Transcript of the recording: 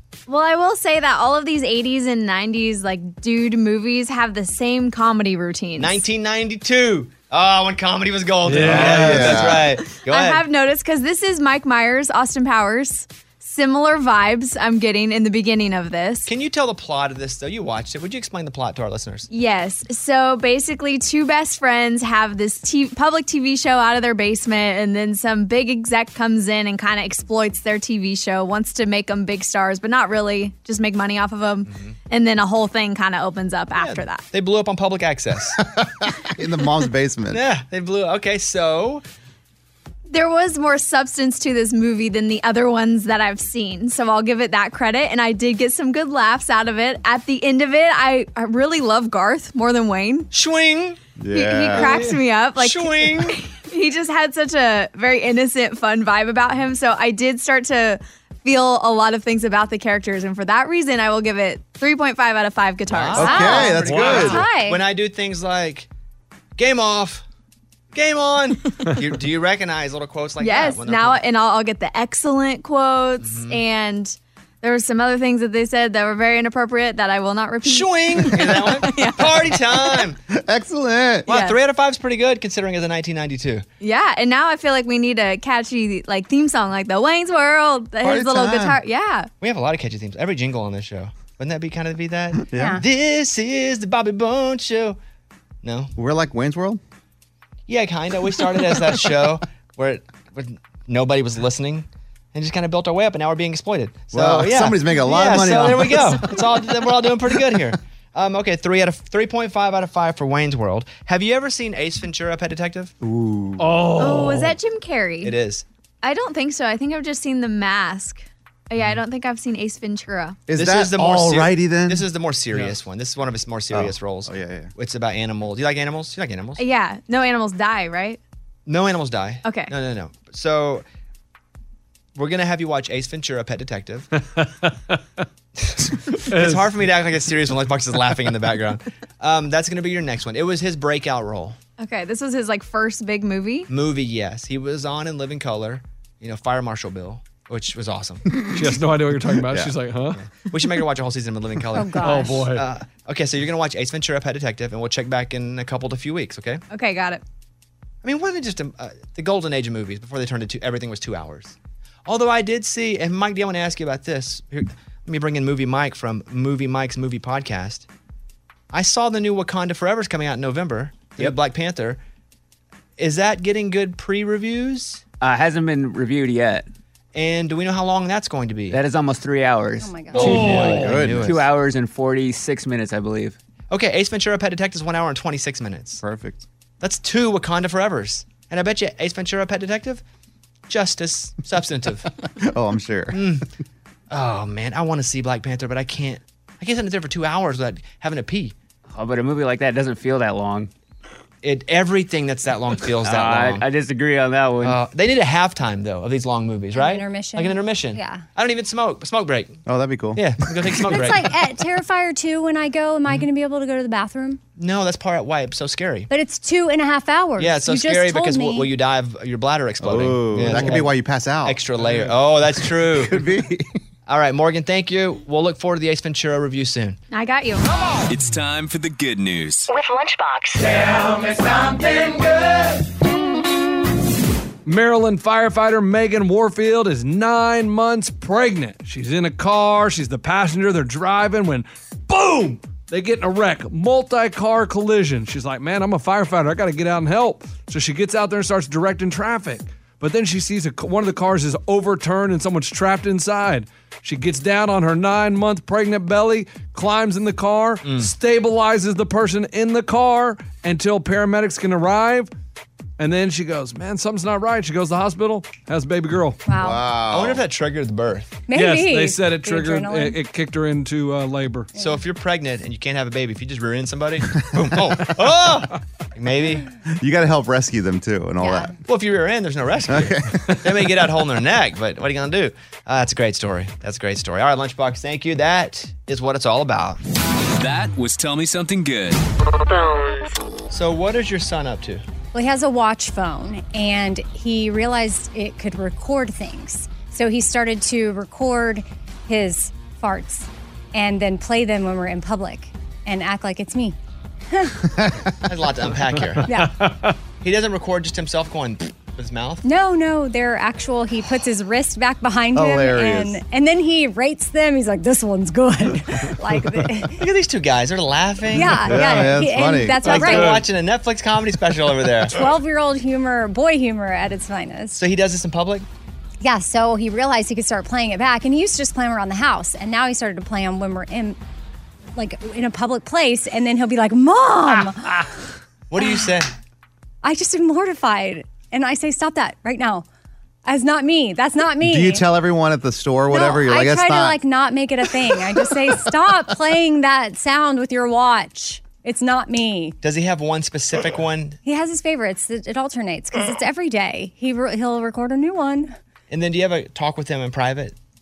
Well, I will say that all of these 80s and 90s like dude movies have the same comedy routines. 1992. Oh, when comedy was golden. Yeah. Yes, Yeah. That's right. Go I ahead. have noticed because this is Mike Myers, Austin Powers. Similar vibes I'm getting in the beginning of this. Can you tell the plot of this, though? You watched it. Would you explain the plot to our listeners? Yes. So basically, two best friends have this t- public TV show out of their basement, and then some big exec comes in and kind of exploits their TV show, wants to make them big stars, but not really, just make money off of them. Mm-hmm. And then a whole thing kind of opens up after that. They blew up on public access. in the mom's basement. yeah, they blew up. Okay, so There was more substance to this movie than the other ones that I've seen, so I'll give it that credit. And I did get some good laughs out of it. At the end of it, I, I really love Garth more than Wayne. Swing. He, he cracks me up. Like Swing. he just had such a very innocent, fun vibe about him. So I did start to feel a lot of things about the characters, and for that reason, I will give it 3.5 out of five guitars. Hi. When I do things like game off, game on, you, do you recognize little quotes like yes, that? when Mm-hmm. they're now playing? and I'll, I'll get the excellent quotes and. There were some other things that they said that were very inappropriate that I will not repeat. Shwing! Party time. Excellent. Wow, Yeah. three out of five is pretty good considering it's a 1992. Yeah, and now I feel like we need a catchy like theme song, like the Wayne's World, the- Party his little time. guitar. Yeah, We have a lot of catchy themes. Every jingle on this show. Wouldn't that be kind of be that? Yeah. This is the Bobby Bones Show. No. We're like Wayne's World? Yeah, kind of. We started as that show where, where nobody was listening and just kind of built our way up, and now we're being exploited. So Well, yeah, somebody's making a lot of Yeah, money So off there we go. us. It's all we're all doing pretty good here. Um, okay, three out of three point five out of five for Wayne's World. Have you ever seen Ace Ventura: Pet Detective? Ooh. Oh, was that Jim Carrey? It is. I don't think so. I think I've just seen The Mask. Oh, yeah, I don't think I've seen Ace Ventura. this that Mm. is the more alrighty then? This is the more serious one. This is one of his more serious roles. Oh yeah, yeah. It's about animals. Do you like animals? You like animals? Uh, Yeah, no animals die, right? No animals die. Okay. No, no, no. So we're gonna have you watch Ace Ventura: Pet Detective. it's hard for me to act like it's serious when Lunchbox is laughing in the background. Um, that's gonna be your next one. It was his breakout role. Okay, this was his like first big movie. Movie, yes, he was on in Living Color. You know, Fire Marshal Bill, which was awesome. She has no idea what you're talking about. Yeah. She's like, huh? we should make her watch a whole season of Living Color. Oh, gosh. Oh, boy. Uh, okay, so you're gonna watch Ace Ventura: Pet Detective, and we'll check back in a couple to few weeks. Okay. Okay, got it. I mean, wasn't it just um, uh, the golden age of movies before they turned it to everything was two hours? Although I did see, and Mike, do I want to ask you about this? Here, let me bring in Movie Mike from Movie Mike's Movie Podcast. I saw the new Wakanda Forever's coming out in November. The new Black Panther. Is that getting good pre-reviews? Uh, hasn't been reviewed yet. And do we know how long that's going to be? That is almost three hours. Oh my gosh. Oh, my goodness. Two hours and 46 minutes, I believe. Okay, Ace Ventura: Pet Detective is one hour and twenty-six minutes. Perfect. That's two Wakanda Forever's, and I bet you Ace Ventura: Pet Detective, just as substantive. Oh, I'm sure. Oh man, I want to see Black Panther, but I can't. I can't sit there for two hours without having to pee. Oh, but a movie like that doesn't feel that long. It everything that's that long feels that Uh, I- long. I disagree on that one. Uh, they need a halftime though of these long movies, right? intermission. Like an intermission. Yeah. I don't even smoke. Smoke break. Oh, that'd be cool. Yeah, we go take a smoke break. It's like at Terrifier 2 when I go, Mm-hmm. am I going to be able to go to the bathroom? no, that's part why it's so scary. But it's two and a half hours. Yeah, it's so You just scary told because me. will, will you die of uh, your bladder exploding? Oh, Yeah, that could be why you pass out. Extra layer. Oh, that's true. could be. All right, Morgan. Thank you. We'll look forward to the Ace Ventura review soon. I got you. It's time for the good news. With Lunchbox. Tell me something good. Maryland firefighter Megan Warfield is nine months pregnant. She's in a car, she's the passenger, they're driving when boom, they get in a wreck, multi car collision. She's like, man, I'm a firefighter, I gotta get out and help. So she gets out there and starts directing traffic. But then she sees a, one of the cars is overturned and someone's trapped inside. She gets down on her nine month pregnant belly, climbs in the car, stabilizes the person in the car until paramedics can arrive. And then she goes, Man, something's not right. She goes to the hospital, has a baby girl. Wow. I wonder if that triggered the birth. Yes, they said it The triggered, adrenaline. it, it kicked her into uh, labor. So if you're pregnant and you can't have a baby, if you just rear end somebody, boom, oh, oh, maybe. You got to help rescue them too and all that. Well, if you rear end, there's no rescue. they may get out holding their neck, but what are you gonna do? Uh, that's a great story. That's a great story. All right, lunchbox. Thank you. That is what it's all about. That was Tell Me Something Good. So what is your son up to? Well, he has a watch phone and he realized it could record things. So he started to record his farts and then play them when we're in public and act like it's me. There's a lot to unpack here. Yeah. He doesn't record just himself going with his mouth. No, no, they're actual. He puts his wrist back behind Hilarious. him and and then he rates them. He's like, "This one's good." like, Look at these two guys. They're laughing. Yeah, Yeah, yeah. yeah, it's He- and funny. that's like all they're right. watching a Netflix comedy special over there. Twelve-year-old humor, boy humor at its finest. So he does this in public? Yeah, so he realized he could start playing it back, and he used to just play them around the house, and now he started to play them when we're in, like, in a public place, and then he'll be like, Ah!" "Mom, What do you say? I just am mortified," and I say, "Stop that right now." That's not me. That's not me. Do you tell everyone at the store, whatever? No, You're like, I that's try not. to like not make it a thing. I just say, "Stop playing that sound with your watch. It's not me." Does he have one specific one? He has his favorites. It, it alternates because it's every day. He re- he'll record a new one. And then do you have a talk with him in private?